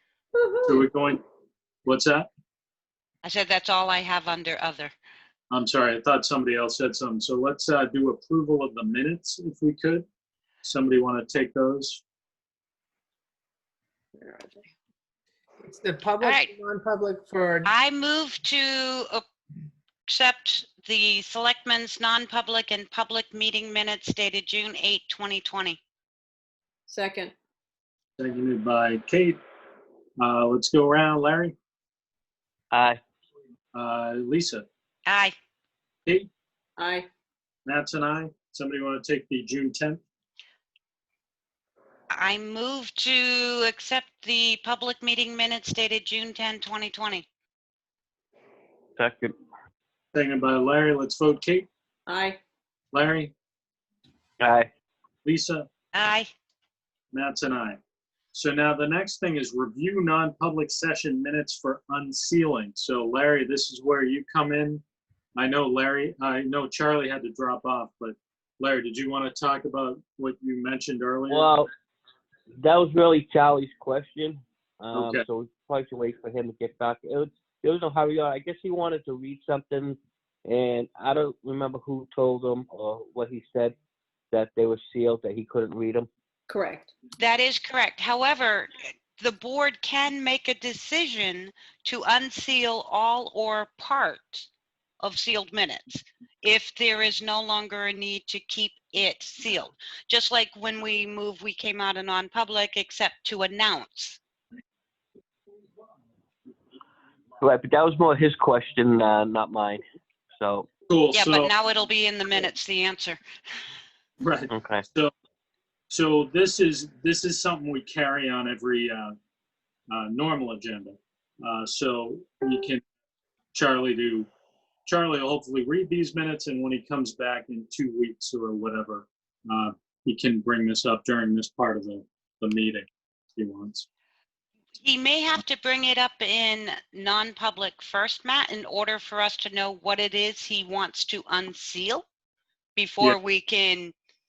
So Woo-hoo. we're going, what's that? I said that's all I have under other. I'm sorry, I thought somebody else said something. So let's, uh, do approval of the minutes if we could. Somebody want to take those? It's the public, right. non-public for, I move to a- accept the selectmen's non-public and public meeting minutes dated June 8, 2020. Second. Seconded by Kate. Uh, let's go around. Larry, Aye. uh, Lisa, Aye. Aye. Matt's and I. Somebody want to take the June 10th? I move to accept the public meeting minutes dated June 10, 2020. Second. Seconded by Larry. Let's vote. Kate, Aye. Larry, Aye. Lisa, Aye. Matt's and I. So now the next thing is review non-public session minutes for unsealing. So Larry, this is where you come in. I know Larry, I know Charlie had to drop off, but Larry, did you want to talk about what you mentioned earlier? Well, that was really Charlie's question. Um, Okay. So we probably should wait for him to get back. It was, there was no hurry on. I guess he wanted to read something, and I don't remember who told him or what he said that they were sealed, that he couldn't read them. Correct. That is correct. However, the board can make a decision to unseal all or part of sealed minutes if there is no longer a need to keep it sealed. Just like when we move, we came out of non-public except to announce. Right, but that was more his question, uh, not mine. So, Cool, Yeah, so- but now it'll be in the minutes, the answer. Right. okay. So this is, this is something we carry on every uh, uh, normal agenda. Uh, So we can, Charlie do, Charlie will hopefully read these minutes and when he comes back in two weeks or whatever, uh, he can bring this up during this part of the, the meeting if he wants. He may have to bring it up in non-public first, Matt, in order for us to know what it is he wants to unseal before we can